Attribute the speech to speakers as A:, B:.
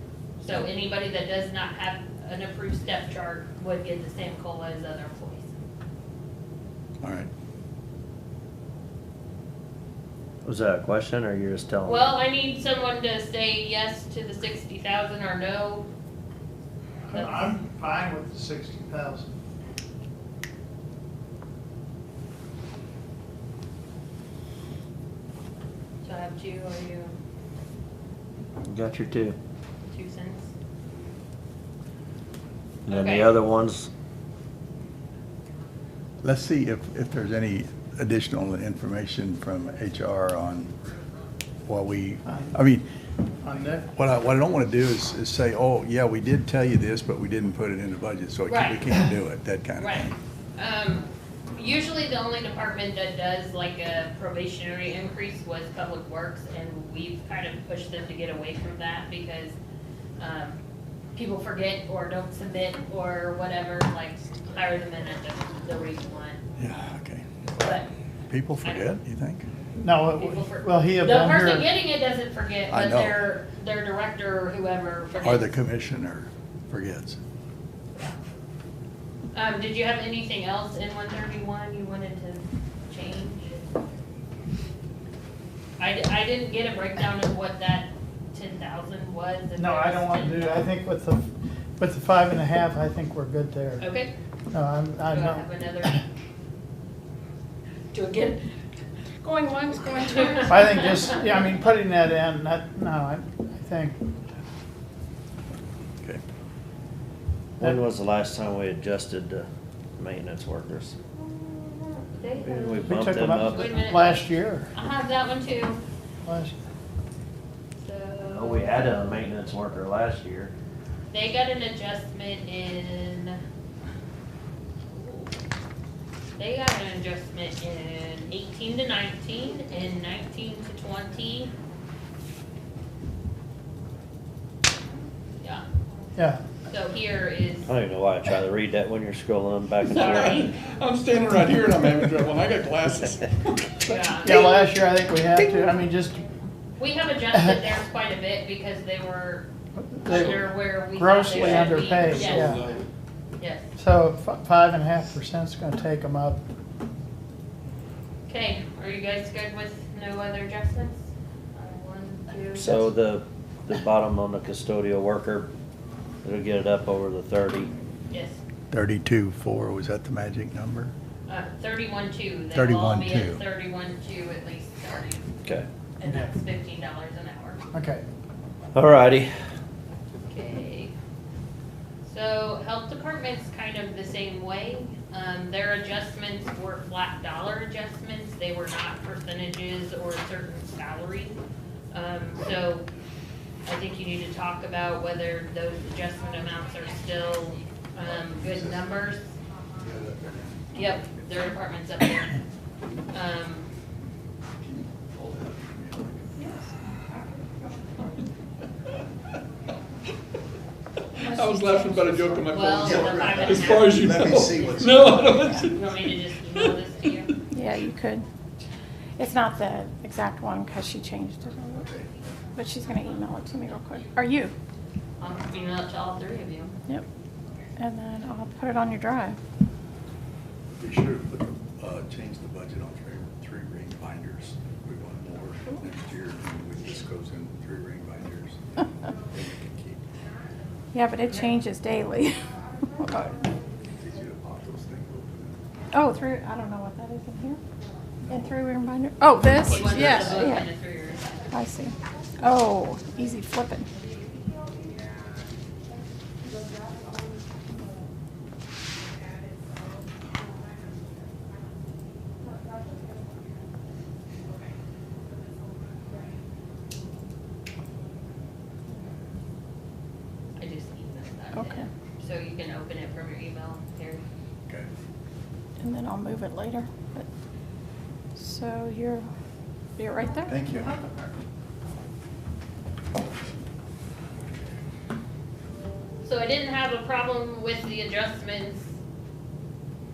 A: So anybody that does not have an approved step chart would get the same COLA as other employees.
B: All right.
C: Was that a question or you're just telling?
A: Well, I need someone to say yes to the sixty thousand or no.
D: I'm fine with the sixty thousand.
A: So I have two, or you,
C: Got your two.
A: two cents?
C: And then
A: Okay.
C: the other ones,
B: Let's see if, if there's any additional information from HR on what we, I mean,
D: On that,
B: what I, what I don't want to do is, is say, oh, yeah, we did tell you this, but we didn't put it in the budget, so we can't- we
A: Right.
B: can't do it, that kind of
A: Right.
B: thing.
A: Um, usually the only department that does like a probationary increase was Public Works, and we've kind of pushed them to get away from that because, um, people forget or don't submit or whatever, like hire them in at the, the rate you want,
B: Yeah, okay.
A: but
B: People forget, you think?
D: no,
A: people
D: it-
A: forget.
D: well, he had
A: The
D: done
A: person
D: here,
A: getting it doesn't forget,
B: I
A: but
B: know.
A: their, their director or whoever forgets.
B: Or the commissioner forgets.
A: Um, did you have anything else in one thirty-one you wanted to change? I, di- I didn't get a breakdown of what that ten thousand was. if
D: no,
A: it
D: I
A: was
D: don't want to
A: 10,000.
D: do, I think with the, with the five and a half, I think we're good there.
A: Okay,
D: No, I'm,
A: do I
D: I'm
A: have
D: not.
A: another? Do again?
E: Going once, going twice.
D: I think just, yeah, I mean, putting that in, that, no, I, I think,
B: Okay.
C: when was the last time we adjusted the maintenance workers?
A: They
C: Maybe we
A: have,
D: we
C: bumped
D: took
C: them
D: them up
C: up.
A: Wait a minute.
D: last year,
A: uh-huh. I have that one too,
D: last,
A: so.
C: Oh, we added a maintenance worker last year.
A: They got an adjustment in. They got an adjustment in eighteen to nineteen and nineteen to twenty. Yeah,
D: yeah.
A: so here is,
C: I don't even know why I try to read that when you're scrolling back and
A: Sorry.
C: forth.
F: I'm standing right here and I'm having trouble, and I got glasses.
A: yeah,
D: Yeah, last year, I think we had to, I mean, just,
A: we have adjusted theirs quite a bit because they were
D: they-
A: under where we thought they
D: grossly
A: should be.
D: underpaid,
A: Yes,
D: yeah.
A: yes,
D: So fi- five and a half percent's gonna take them up.
A: okay, are you guys good with no other adjustments? Uh, One, two.
C: So the, the bottom on the custodial worker, it'll get it up over the thirty.
A: Yes.
B: Thirty-two, four, was that the magic number?
A: Uh, thirty-one two, they'll all be at
B: 31.2.
A: thirty-one two at least starting,
C: Okay.
A: and that's fifteen dollars an hour.
D: Okay,
C: Alrighty.
A: Okay. So health department's kind of the same way, um, their adjustments were flat dollar adjustments, they were not percentages or certain salary. Um, so I think you need to talk about whether those adjustment amounts are still, um, good numbers. Yep, their department's up there. Um,
F: I was laughing about a joke in my
A: Well, the
F: phone.
A: five and a
F: As far
A: half,
F: as you know.
G: Let me see what's-
F: No, I don't want
A: you
F: to-
A: want me to just email this to you?
E: Yeah, you could. It's not the exact one because she changed it, but she's gonna email it to me real quick. Or you.
A: I'll email it to all three of you.
E: Yep. And then I'll put it on your drive.
B: Be sure to put, the- uh, change the budget on three, three ring binders. We want more next year, and this goes in three ring binders. Then we can keep,
E: Yeah, but it changes daily.
B: it's easy to pop those things open.
E: Oh, through, I don't know what that is in here. And through your binder. Oh, this?
A: He wants
E: Yes,
A: the book and
E: yeah.
A: the three rings.
E: I see. Oh, easy flipping.
A: I just emailed that. in.
E: Okay.
A: So you can open it from your email here.
B: Okay.
E: And then I'll move it later. But So you're, you're right there.
B: Thank you.
A: So I didn't have a problem with the adjustments